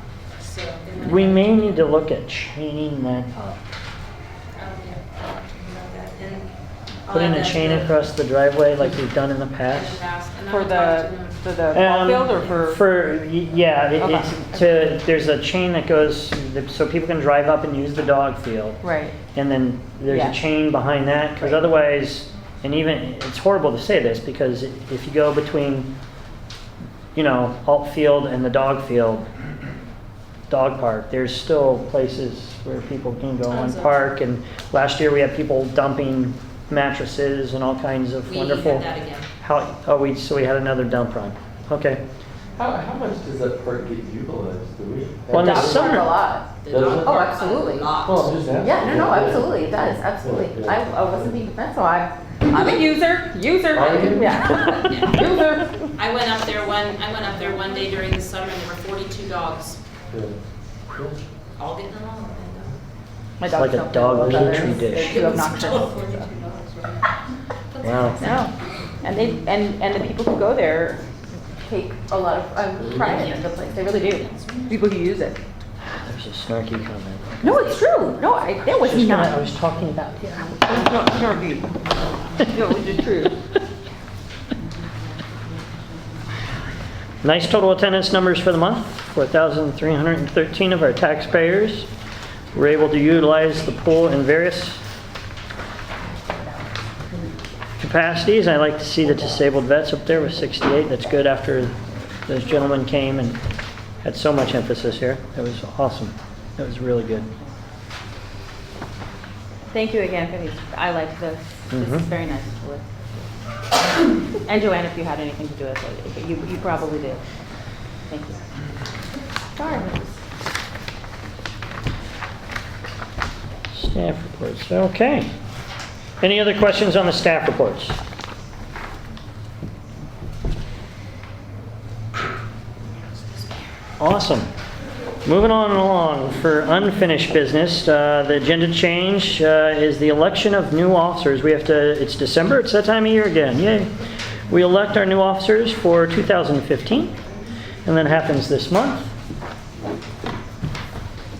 So. they might- We may need to look at chaining that up. I don't care Oh, about that. And I'll Putting add a that chain to- across the driveway like we've done in the in the past. past, and For I'll talk the, to them. for the ball Um, field or for? For, y- yeah, it- Okay. it's to, there's a chain that goes, so people can drive up and use the dog field. Right, And then there's Yeah. a chain behind that, because otherwise, and even, it's horrible to say this, because i- if you go between, you know, alt field and the dog field, dog park, there's still places where people can go and Tons of- park, and last year we had people dumping mattresses and all kinds of We had wonderful. that again. How, oh, we, so we had another dump run, okay. How, how much does that park get utilized, do we? Well, in the Have- dogs park summer- a lot. The Does dog it? Oh, park absolutely. a lot. Well, I'm just asking. Yeah, no, no, absolutely, it does, absolutely. I, I wasn't being defensive, I, I'm a user, user, Are you? yeah. Yeah. User, I went up there one, I went up there one day during the summer and there were forty-two dogs, Yeah. all getting along. man. my It's dog's like a not dog playing with petri others. dish. They're It too was obnoxious. still Forty-two dogs, right? Wow. No, and they, and, and the people who go there take a lot of um, pride in the place, they really do, people who use it. There's a snarky comment. No, it's true, no, I, that was Just what I not, was talking about, yeah. no, no, you. No, it was true. Nice total attendance numbers for the month, 4,313 of our taxpayers were able to utilize the pool in various capacities. I like to see the disabled vets up there with 68, that's good after those gentlemen came and had so much emphasis here. That was awesome, that was really good. Thank you again for these, I like this, this Mm-hmm. Mhm. is very nice to look. And Joanne, if you had anything to do with it, but you, you probably did. Thank you. Sorry. Staff reports, okay. Any other questions on the staff reports? Awesome. Moving on along for unfinished business, uh, the agenda change uh, is the election of new officers. We have to, it's December, it's that time of year again, yay. We elect our new officers for 2015, and that happens this month.